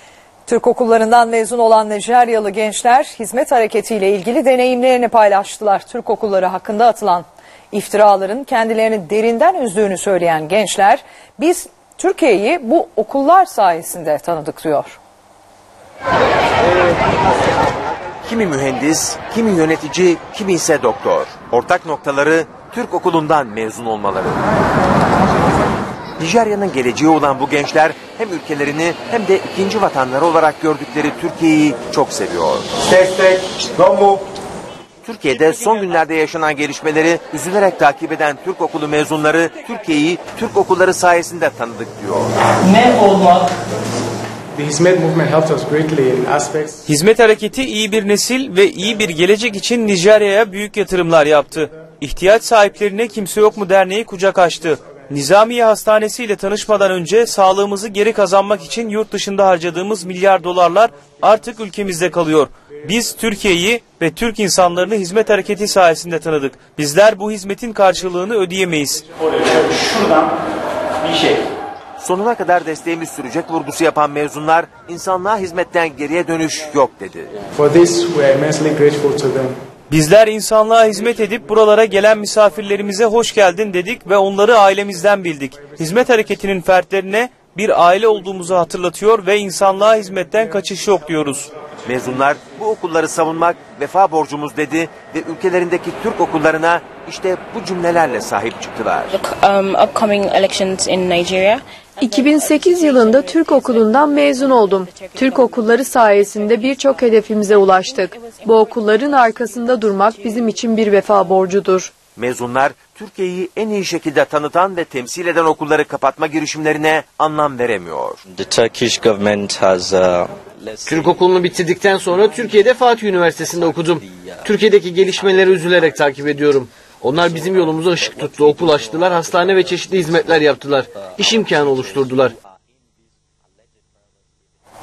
Türk okullarından mezun olan Nijeryalı gençler hizmet hareketiyle ilgili deneyimlerini paylaştılar. Türk okulları hakkında atılan iftiraların kendilerini derinden üzdüğünü söyleyen gençler biz Türkiye'yi bu okullar sayesinde tanıdık diyor. Kimi mühendis, kimi yönetici, kimi ise doktor. Ortak noktaları Türk okulundan mezun olmaları. Nijerya'nın geleceği olan bu gençler hem ülkelerini hem de ikinci vatanları olarak gördükleri Türkiye'yi çok seviyor. Türkiye'de son günlerde yaşanan gelişmeleri üzülerek takip eden Türk okulu mezunları Türkiye'yi Türk okulları sayesinde tanıdık diyor. ne olmak hizmet movement helped us greatly in aspects Hizmet hareketi iyi bir nesil ve iyi bir gelecek için Nijerya'ya büyük yatırımlar yaptı. İhtiyaç sahiplerine Kimse Yok mu derneği kucak açtı. Nizamiye Hastanesi ile tanışmadan önce sağlığımızı geri kazanmak için yurt dışında harcadığımız milyar dolarlar artık ülkemizde kalıyor. Biz Türkiye'yi ve Türk insanlarını hizmet hareketi sayesinde tanıdık. Bizler bu hizmetin karşılığını ödeyemeyiz. şuradan. Sonuna kadar desteğimiz sürecek vurgusu yapan mezunlar insanlığa hizmetten geriye dönüş yok dedi. for this we are immensely grateful to them. Bizler insanlığa hizmet edip buralara gelen misafirlerimize hoş geldin dedik ve onları ailemizden bildik. Hizmet hareketinin fertlerine bir aile olduğumuzu hatırlatıyor ve insanlığa hizmetten kaçış yok diyoruz. Mezunlar bu okulları savunmak vefa borcumuz dedi ve ülkelerindeki Türk okullarına işte bu cümlelerle sahip çıktılar. um, upcoming elections in Nigeria. 2008 yılında Türk okulundan mezun oldum. Türk okulları sayesinde birçok hedefimize ulaştık. Bu okulların arkasında durmak bizim için bir vefa borcudur. Mezunlar Türkiye'yi en iyi şekilde tanıtan ve temsil eden okulları kapatma girişimlerine anlam veremiyor. The Turkish government has uh, Türk okulunu bitirdikten sonra Türkiye'de Fatih Üniversitesi'nde okudum. Türkiye'deki gelişmeleri üzülerek takip ediyorum. Onlar bizim yolumuza ışık tuttu, okul açtılar, hastane ve çeşitli hizmetler yaptılar. İş imkanı oluşturdular.